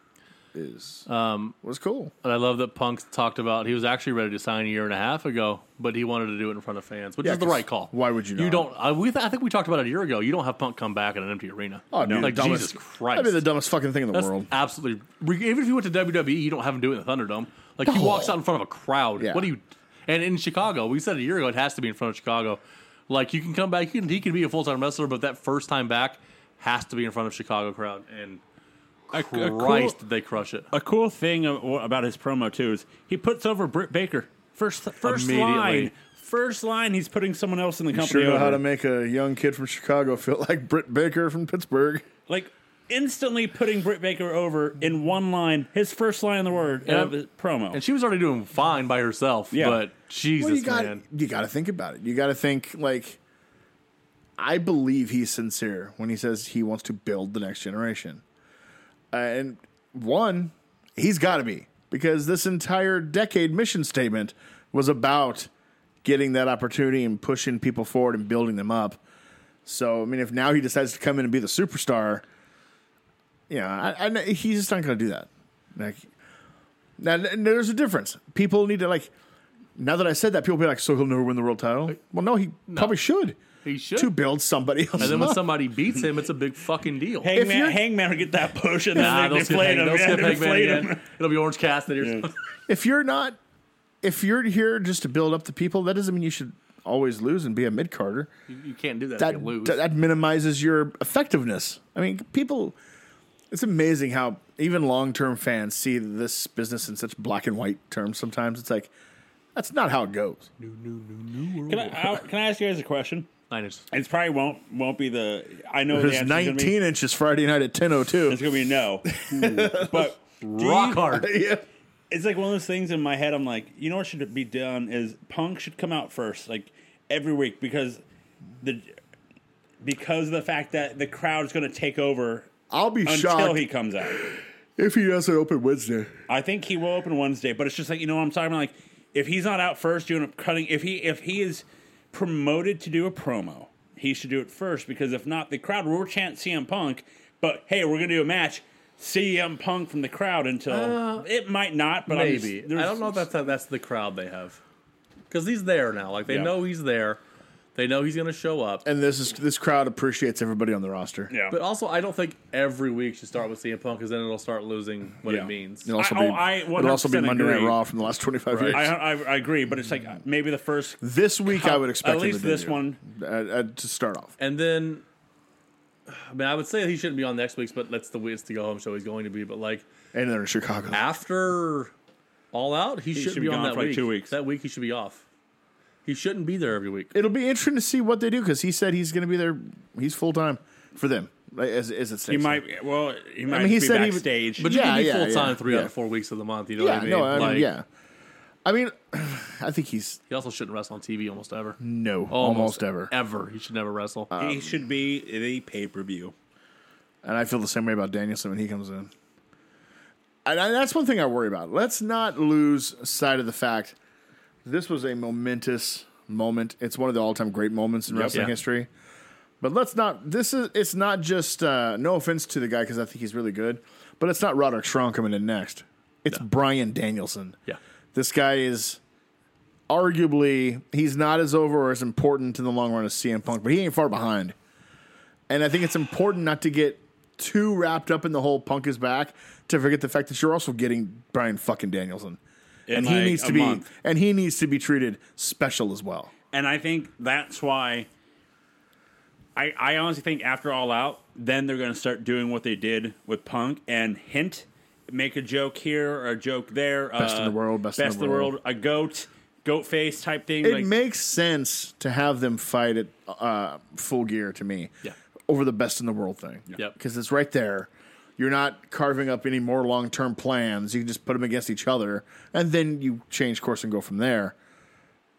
is was cool. And I love that Punk's talked about he was actually ready to sign a year and a half ago, but he wanted to do it in front of fans, which Yeah, is the 'cause right call. why would you You not? don't. I, we, I think we talked about it a year ago. You don't have Punk come back in an empty arena. Oh, no, like dumbest, Jesus Christ. That'd be the dumbest fucking thing in the That's world. absolutely. re- Even if you went to WWE, you don't have him do it in the Thunderdome. Like he walks out in front of a crowd. Yeah. What do you? And in Chicago, we said a year ago, it has to be in front of Chicago. Like you can come back, you can, he can be a full time wrestler, but that first time back has to be in front of Chicago crowd. And a cool- Christ, did they crush it! A cool thing a- w- about his promo too is he puts over Britt Baker first. First Immediately. line, first line, he's putting someone else in the company. Sure know how over. to make a young kid from Chicago feel like Britt Baker from Pittsburgh. like instantly putting Britt Baker over in one line, his first line in the word of his promo. And she was already doing fine by herself. Yeah. But Jesus, Well, you got man, you got to think about it. You got to think like I believe he's sincere when he says he wants to build the next generation. Uh, and one, he's got to be because this entire decade mission statement was about getting that opportunity and pushing people forward and building them up. So I mean, if now he decides to come in and be the superstar, you know, I, I know he's just not going to do that. Like, now n- there's a difference. People need to like. Now that I said that, people be like, "So he'll never win the world title?" Well, no, he probably should he should. to build somebody else. and then up. when somebody beats him, it's a big fucking deal. if Hangman, you're- Hangman will get that push and then Nah, they they'll skip deflate Hang- him. they'll Yeah, skip they Hangman deflate him. again. It'll be Orange Cassidy. Or something. if you're not, if you're here just to build up the people, that doesn't mean you should always lose and be a mid Carter. You, you can't do that. if That you lose. that minimizes your effectiveness. I mean, people. It's amazing how even long term fans see this business in such black and white terms. Sometimes it's like that's not how it goes. Can I, I- can I ask you guys a question? Nine inches. It's probably won't won't be the. I know It the was answer's gonna be- 19 inches Friday night at 10:02. It's gonna be no. but do Rock you- hard. yeah. It's like one of those things in my head. I'm like, you know what should be done is Punk should come out first, like every week, because the because of the fact that the crowd's gonna take over I'll be until shocked he comes out. if he doesn't open Wednesday. I think he will open Wednesday, but it's just like you know what I'm talking about. Like if he's not out first doing a cutting, if he if he is promoted to do a promo, he should do it first because if not, the crowd will chant CM Punk. But hey, we're gonna do a match. CM Punk from the crowd until it might not, but I'm just- Uh, Maybe I there's- don't know if that's that's the crowd they have because he's there now. Like they Yeah. know he's there, they know he's going to show up. And this is this crowd appreciates everybody on the roster. Yeah, But also, I don't think every week should start with CM Punk because then it'll start losing what Yeah. it means. It'll also I- be, oh, I it'll also be 100% Monday Night agree. Raw from the last 25 years. I, uh, I I agree, but it's like uh, maybe the first this week, I would at expect him least to do this it. one. uh, uh, to start off. And then, I mean, I would say he shouldn't be on next week's, but that's the it's the go home show he's going to be. But like And they're in Chicago. Ah. after All Out, he, should, should be, be on gone that for, like, week. two weeks. That week he should be off. He shouldn't be there every week. It'll be interesting to see what they do because he said he's going to be there. He's full time for them. Like, as as He it states. might well. He might mean, he be said he would- backstage. But Yeah, you can be yeah, full time yeah, three out yeah. of four weeks of the month. You know Yeah, what I mean? no, I mean, Like, yeah. I mean, I think he's He also shouldn't wrestle on TV almost ever. no, almost, ever. Uh, Ever. He should never wrestle. he should be in a pay per view. And I feel the same way about Danielson when he comes in. And I, that's one thing I worry about. Let's not lose sight of the fact this was a momentous moment. It's one of the all-time great moments in wrestling Yeah. history. But let's not. This is. It's not just. Uh, no offense to the guy because I think he's really good. But it's not Roderick Strong coming in next. It's Brian Danielson. yeah. This guy is arguably he's not as over or as important in the long run as CM Punk, but he ain't far behind. And I think it's important not to get too wrapped up in the whole Punk is back to forget the fact that you're also getting Brian fucking Danielson. In and like he needs a to be month. and he needs to be treated special as well. And I think that's why I, I honestly think after All Out, then they're going to start doing what they did with Punk and hint, make a joke here or a joke there. Best in the world, best in the best of the world. world. a goat, goat face type thing. It like, makes sense to have them fight at uh, full gear to me. Yeah. Over the best in the world thing. Yep. Because it's right there. You're not carving up any more long term plans. You can just put them against each other and then you change course and go from there.